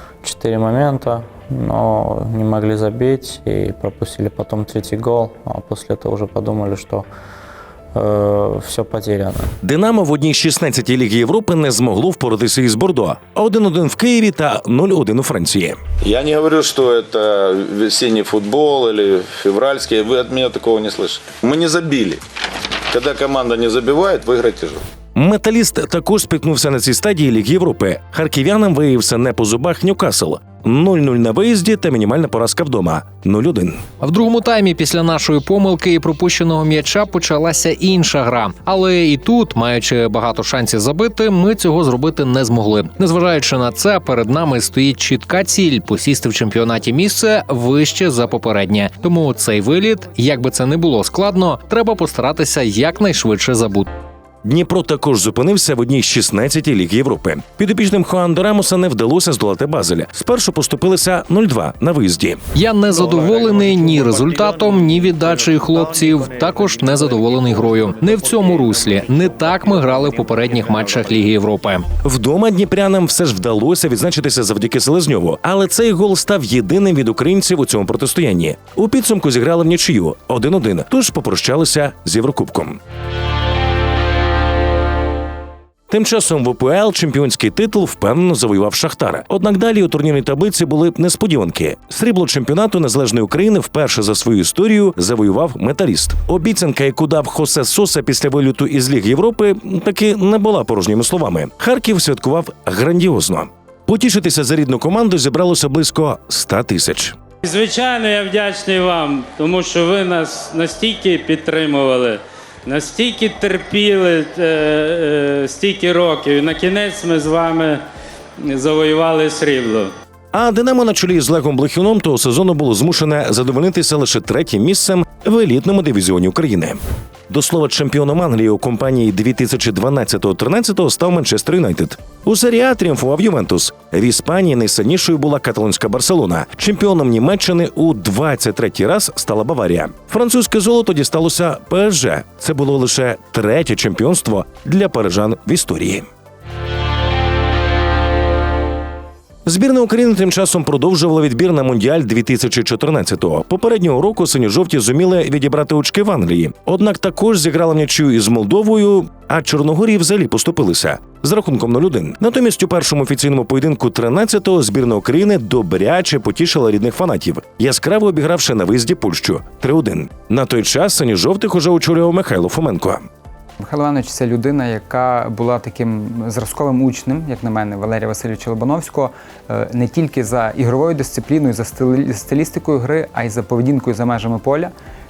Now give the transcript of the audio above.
4 момента но не могли забить и пропустили потом третий гол, а после этого уже подумали, что э, все потеряно. Динамо в одній 16 ліг Європи не змогло впоратися із Бордо. 1-1 в Києві та 0-1 у Франції. Я не говорю, що це весенний футбол або февральський. Ви від мене такого не слышите. Ми не забили. Коли команда не забиває, виграти тяжело. Металіст також спіткнувся на цій стадії Ліги Європи. Харків'янам виявився не по зубах Ньюкасл. 0-0 на виїзді та мінімальна поразка вдома 0-1. В другому таймі після нашої помилки і пропущеного м'яча почалася інша гра. Але і тут, маючи багато шансів забити, ми цього зробити не змогли. Незважаючи на це, перед нами стоїть чітка ціль посісти в чемпіонаті місце вище за попереднє. Тому цей виліт, як би це не було складно, треба постаратися якнайшвидше забути. Дніпро також зупинився в одній з 16 Ліг Європи. Підопічним Хуан Дорамоса не вдалося здолати Базель. Спершу поступилися 0-2 на виїзді. Я не задоволений ні результатом, ні віддачею хлопців. Також не задоволений грою. Не в цьому руслі. Не так ми грали в попередніх матчах Ліги Європи. Вдома дніпрянам все ж вдалося відзначитися завдяки Селезньову, але цей гол став єдиним від українців у цьому протистоянні. У підсумку зіграли в нічию 1-1, тож попрощалися з Єврокубком. Тим часом в УПЛ чемпіонський титул впевнено завоював Шахтар. Однак далі у турнірній таблиці були несподіванки. Срібло чемпіонату незалежної України вперше за свою історію завоював металіст. Обіцянка, яку дав Хосе Соса після виліту із Ліг Європи, таки не була порожніми словами. Харків святкував грандіозно. Потішитися за рідну команду зібралося близько 100 тисяч. Звичайно, я вдячний вам, тому що ви нас настільки підтримували, настільки терпіли е, е, стільки років. І на кінець ми з вами завоювали срібло. А Динамо на чолі з Легом Блохюном того сезону було змушене задовольнитися лише третім місцем в елітному дивізіоні України. До слова, чемпіоном Англії у компанії 2012-13 став Манчестер Юнайтед. У серії А тріумфував Ювентус. В Іспанії найсильнішою була каталонська Барселона. Чемпіоном Німеччини у 23-й раз стала Баварія. Французьке золото дісталося ПСЖ. Це було лише третє чемпіонство для парижан в історії. Збірна України тим часом продовжувала відбір на Мундіаль 2014-го. Попереднього року синьо-жовті зуміли відібрати очки в Англії. Однак також зіграла нічию із Молдовою, а Чорногорії взагалі поступилися. з рахунком 0-1. Натомість у першому офіційному поєдинку 13-го збірна України добряче потішила рідних фанатів, яскраво обігравши на виїзді Польщу 3-1. На той час сині жовтих уже очолював Михайло Фоменко. Михайло Іванович це людина, яка була таким зразковим учнем, як на мене, Валерія Васильовича Лобановського, е, не тільки за ігровою дисципліною, за стилістикою гри, а й за поведінкою за межами поля.